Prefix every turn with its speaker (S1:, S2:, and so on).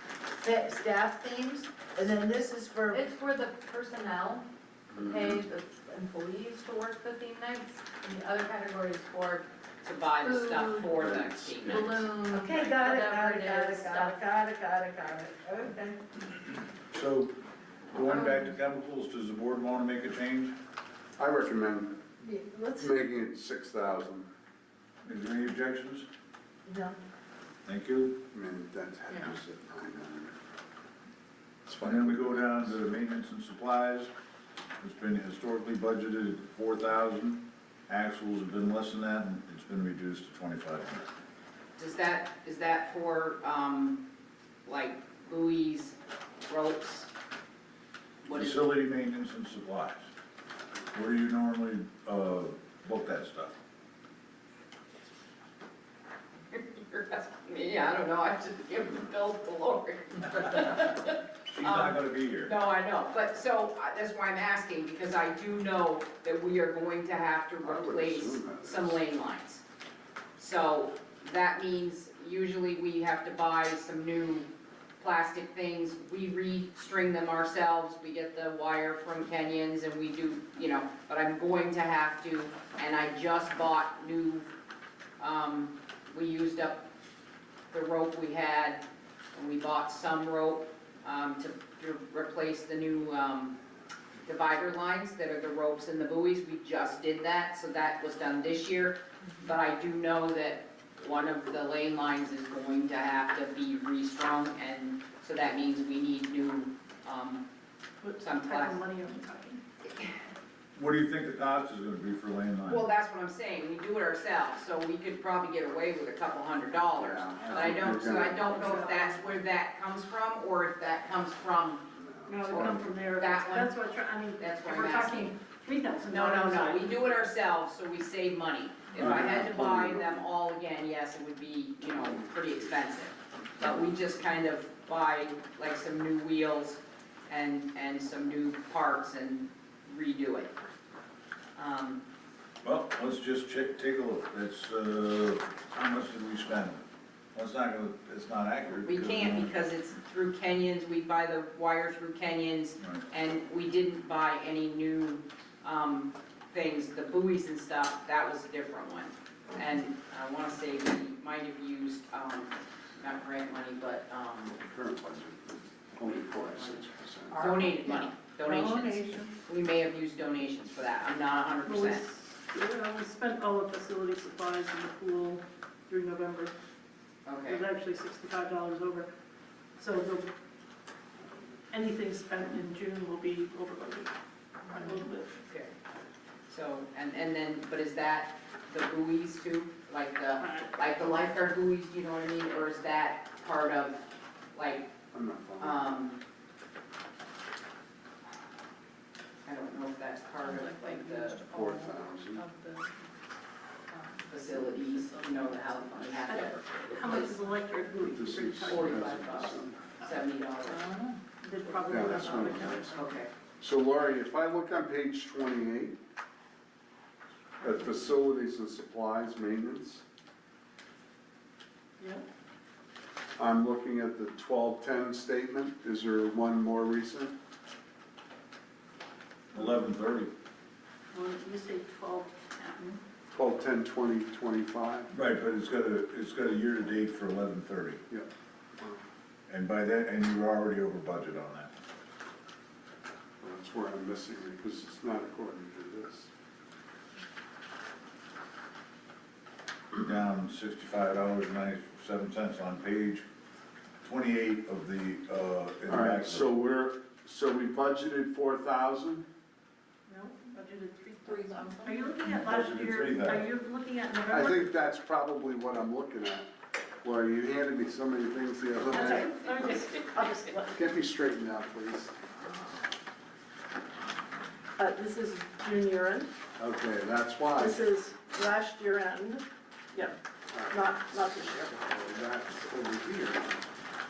S1: fa- staff themes, and then this is for,
S2: It's for the personnel,
S1: Mm-hmm.
S2: who pay the employees to work the theme nights, and the other category is for
S3: to buy the stuff for the team nights.
S2: balloons,
S1: okay, got it, got
S2: whatever
S1: it,
S2: it
S1: got
S2: is,
S1: it, got
S2: stuff.
S1: it, got it, got it, got it, okay.
S4: So, going back to chemicals, does the board want to make a change?
S5: I recommend
S1: Yeah, Let's,
S5: making it six thousand,
S4: Is there any objections?
S1: no,
S4: Thank you.
S5: I mean, that's happens at nine hundred. It's
S4: And then we
S5: fine,
S4: go down to maintenance and supplies. It's been historically budgeted at four thousand. Actuals have been less than that, and it's been reduced to twenty-five hundred.
S3: Does that, is that for, um, like buoys, ropes? What is,
S4: Facility maintenance and supplies. Where do you normally, uh, book that stuff?
S3: you're asking me, I don't know, I have to give the bill to Lori.
S4: She's not gonna be here.
S3: No, I know, but so, uh, that's why I'm asking, because I do know that we are going to have to
S5: I would
S3: replace
S5: assume that
S3: some
S5: is.
S3: lane lines. So that means usually we have to buy some new plastic things, we restring them ourselves, we get the wire from Kenyans and we do, you know, but I'm going to have to, and I just bought new, um, we used up the rope we had, and we bought some rope, um, to, to replace the new, um, divider lines that are the ropes and the buoys, we just did that, so that was done this year. But I do know that one of the lane lines is going to have to be restrung, and so that means we need new, um, some plastic.
S4: What do you think the cost is gonna be for lane line?
S3: Well, that's what I'm saying, we do it ourselves, so we could probably get away with a couple hundred dollars. But I don't, so I don't know if that's where that comes from, or if that comes from,
S6: No, it come from there,
S3: That one?
S6: that's what, I mean,
S3: That's what
S6: we're
S3: I'm
S6: talking three thousand
S3: no, no,
S6: dollars.
S3: no, we do it ourselves, so we save money. If I had to buy them all again, yes, it would be, you know, pretty expensive. But we just kind of buy like some new wheels and, and some new parts and redo it. Um,
S4: Well, let's just check, take a look, that's, uh, how much did we spend? Well, it's not gonna, it's not accurate.
S3: We
S4: because,
S3: can't
S4: uh,
S3: because it's through Kenyans, we buy the wire through Kenyans,
S4: Right.
S3: and we didn't buy any new, um, things, the buoys and stuff, that was a different one. And I wanna say we might have used, um, not grant money, but, um,
S5: current budget, only forty-six percent.
S3: donated money, donations.
S1: Donations.
S3: We may have used donations for that, I'm not a hundred
S6: Well, we
S3: percent.
S6: s- yeah, we spent all the facility supplies in the pool through November, it
S3: Okay,
S6: was actually sixty-five dollars over. So the, anything spent in June will be over budget, by a little bit.
S3: okay. So, and, and then, but is that the buoys too, like the?
S6: Alright,
S3: like the lifeguard buoys, you know what I mean, or is that part of, like,
S5: I'm not following.
S3: um, I don't know if that's part of, like, the
S5: Four thousand,
S2: um,
S3: facilities, you know, the health, we have to
S6: How much is electric buoy?
S5: this is
S3: Forty-five thousand. seventy dollars.
S6: Uh-huh. They probably
S5: Yeah,
S6: have
S5: that's
S6: on
S5: one
S6: account.
S3: Okay,
S5: So Laurie, if I look on page twenty-eight, at facilities and supplies maintenance,
S6: Yeah,
S5: I'm looking at the twelve-ten statement, is there one more recent?
S4: Eleven thirty.
S6: well, you say twelve, ten.
S5: Twelve-ten, twenty, twenty-five?
S4: Right, but it's got a, it's got a year-to-date for eleven thirty,
S5: Yeah.
S4: and by that, and you were already over budget on that.
S5: That's where I'm missing it, because it's not according to this.
S4: You're down sixty-five dollars and ninety-seven cents on page twenty-eight of the, uh. in the back
S5: All
S4: of
S5: right,
S4: the-
S5: so we're, so we budgeted four thousand?
S6: No, budgeted three thousand. Are you looking at last
S4: Budgeted
S6: year,
S4: three thousand.
S6: are you looking at
S5: I
S6: November?
S5: think that's probably what I'm looking at, Well, you handed me so many things the other
S6: That's
S5: day.
S6: right, let me just, I'll just look.
S5: Get me straightened out, please.
S6: Uh, this is junior end,
S5: Okay, that's why.
S6: this is last year end, yeah, not, not this year.
S5: That's over here.